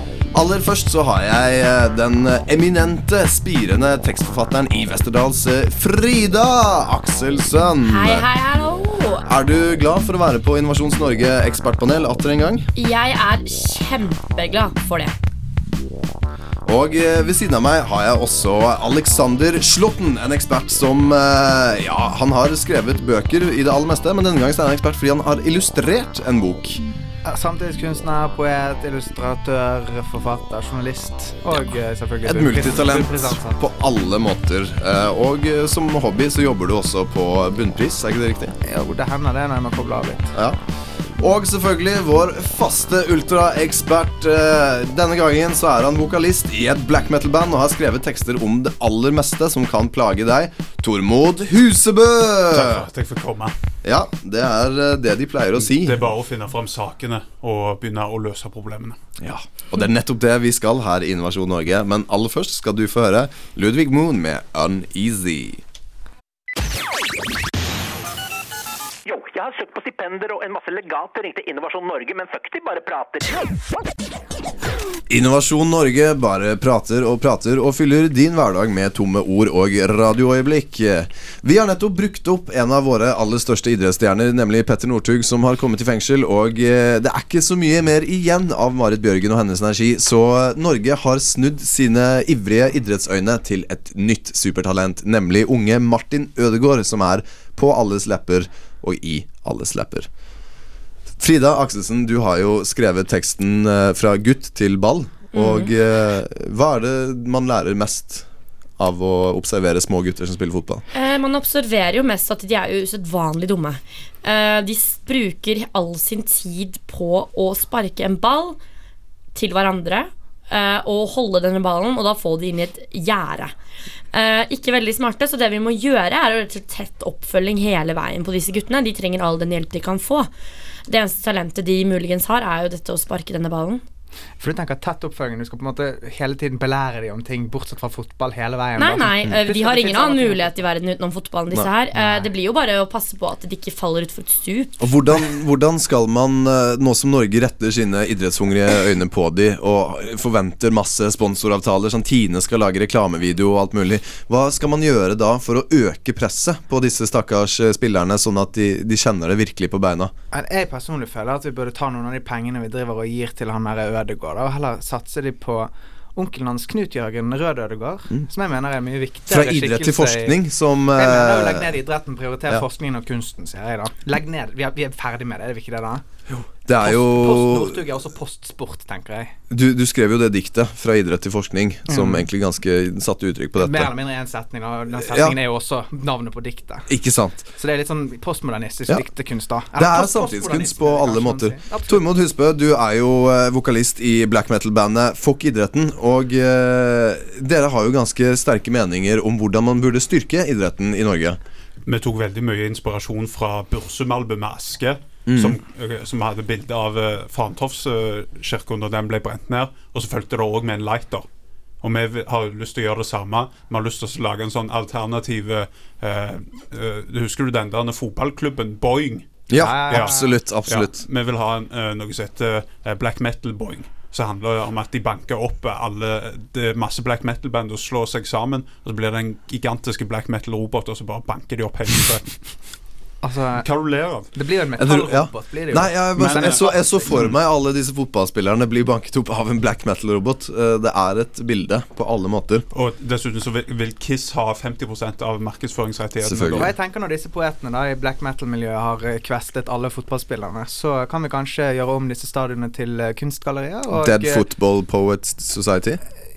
Aller først så har jeg eh, den eminente, spirende tekstforfatteren i Westerdals, eh, Frida Akselsen. Hei, hei, hallo! Er du glad for å være på Innovasjons Norge ekspertpanel atter en gang? Jeg er kjempeglad for det. Og eh, ved siden av meg har jeg også Alexander Slåtten, en ekspert som eh, Ja, han har skrevet bøker i det aller meste, men denne gangen så er han ekspert fordi han har illustrert en bok. Samtidskunstner, poet, illustratør, forfatter, journalist og eh, selvfølgelig Et bunnpris- multitalent bunnprisansatt. på alle måter. Eh, Og eh, som hobby så jobber du også på bunnpris, er ikke det riktig? Jo, det hender det når jeg må koble av litt. Ja. Og selvfølgelig vår faste ultraekspert. Eh, Denne gangen så er han vokalist i et black metal-band og har skrevet tekster om det aller meste som kan plage deg. Tormod Husebø! Takk Eh, for at jeg fikk komme. Ja, det er eh, det de pleier å si. Det er bare å finne fram sakene og begynne å løse problemene. Ja. Og det er nettopp det vi skal her i Innovasjon Norge. Men aller først skal du få høre Ludvig Moon med 'Uneasy'. Jo, jeg har søkt på stipender og en masse legater ringte Innovasjon Norge, men fuck, de bare prater. Innovasjon Norge bare prater og prater og fyller din hverdag med tomme ord og radioøyeblikk. Vi har nettopp brukt opp en av våre aller største idrettsstjerner, nemlig Petter Northug, som har kommet i fengsel, og eh, det er ikke så mye mer igjen av Marit Bjørgen og hennes energi, så Norge har snudd sine ivrige idrettsøyne til et nytt supertalent, nemlig unge Martin Ødegaard, som er på alles lepper og i alles lepper. Frida Akselsen, du har jo skrevet teksten eh, fra gutt til ball. Mhm. Og eh, hva er det man lærer mest av å observere små gutter som spiller fotball? Eh, man observerer jo mest at de er jo usedvanlig dumme. Eh, de s- bruker all sin tid på å sparke en ball til hverandre eh, og holde denne ballen, og da få de inn i et gjerde. Eh, ikke veldig smarte, så det vi må gjøre, er å rett og slett tett oppfølging hele veien på disse guttene. De trenger all den hjelp de kan få. Det eneste talentet de muligens har, er jo dette å sparke denne ballen. For du tenker tett oppfølging. Du skal på en måte hele tiden belære dem om ting, bortsett fra fotball, hele veien. Nei, da. nei, eh, Det de skal- har det ingen finnes annen andre ting. mulighet i verden utenom fotballen, disse her. Eh, Det blir jo bare å passe på at de ikke faller utfor et stup. Og hvordan, hvordan skal man, eh, nå som Norge retter sine idrettshungrige øyne på de og forventer masse sponsoravtaler, sånn Tine skal lage reklamevideo og alt mulig, hva skal man gjøre da for å øke presset på disse stakkars eh, spillerne, sånn at de, de kjenner det virkelig på beina? Men Jeg personlig føler at vi burde ta noen av de pengene vi driver og gir til han der Ødegård, da, og heller satse de på onkelen hans Knut Jørgen Rød Ødegård, som jeg mener er mye viktigere Mm. Fra idrett til skikkelse i- forskning, som Jeg mener, eh, legg ned idretten, prioriter ja. forskningen og kunsten, sier jeg da. Legg ned, Vi er, vi er ferdig med det, er vi ikke det da? det er jo Post Northug er også postsport, tenker jeg. Du, du skrev jo det diktet fra idrett til forskning som Mm. egentlig ganske satte uttrykk på Mer dette. eller mindre én setning, og den setningen er jo også navnet på diktet. Ikke sant? Så det er litt sånn postmodernistisk Ja. diktekunst, da. Det er post- samtidskunst postmodernisme, på vil jeg alle kanskje måter. si. Absolutt. Tormod Husbø, du er jo eh, vokalist i black metal-bandet Fuck idretten. Og eh, dere har jo ganske sterke meninger om hvordan man burde styrke idretten i Norge. Vi tok veldig mye inspirasjon fra Bursum-albumet Aske, Mm. som, eh, som hadde bilde av eh, Fantoftskirken da den ble brent ned. Og så fulgte det òg med en lighter. Og vi vil- har lyst til å gjøre det samme. Vi har lyst til å lage en sånn alternativ eh, eh, Husker du den der fotballklubben Boing? Ja, Ja. absolutt. absolutt Ja, vi vil ha en, eh, noe som heter eh, black metal-boing. Som handler om at de banker opp eh, alle det er masse black metal-band og slår seg sammen. Og så blir det en gigantiske black metal-robot, og så bare banker de opp hele tiden. Altså, Hva du ler av? det blir jo en Jeg tror- ja. metallrobot, blir det jo. Nei, jeg, Men- jeg, så, jeg så for meg alle disse fotballspillerne bli banket opp av en black metal-robot. Eh, Det er et bilde på alle måter. Og dessuten så vil, vil Kiss ha 50 av markedsføringsrettighetene. Selvfølgelig. Og jeg tenker Når disse poetene da i black metal-miljøet har eh, kvestet alle fotballspillerne, så kan vi kanskje gjøre om disse stadionene til eh, kunstgallerier. og, Dead eh, Football Poets Society.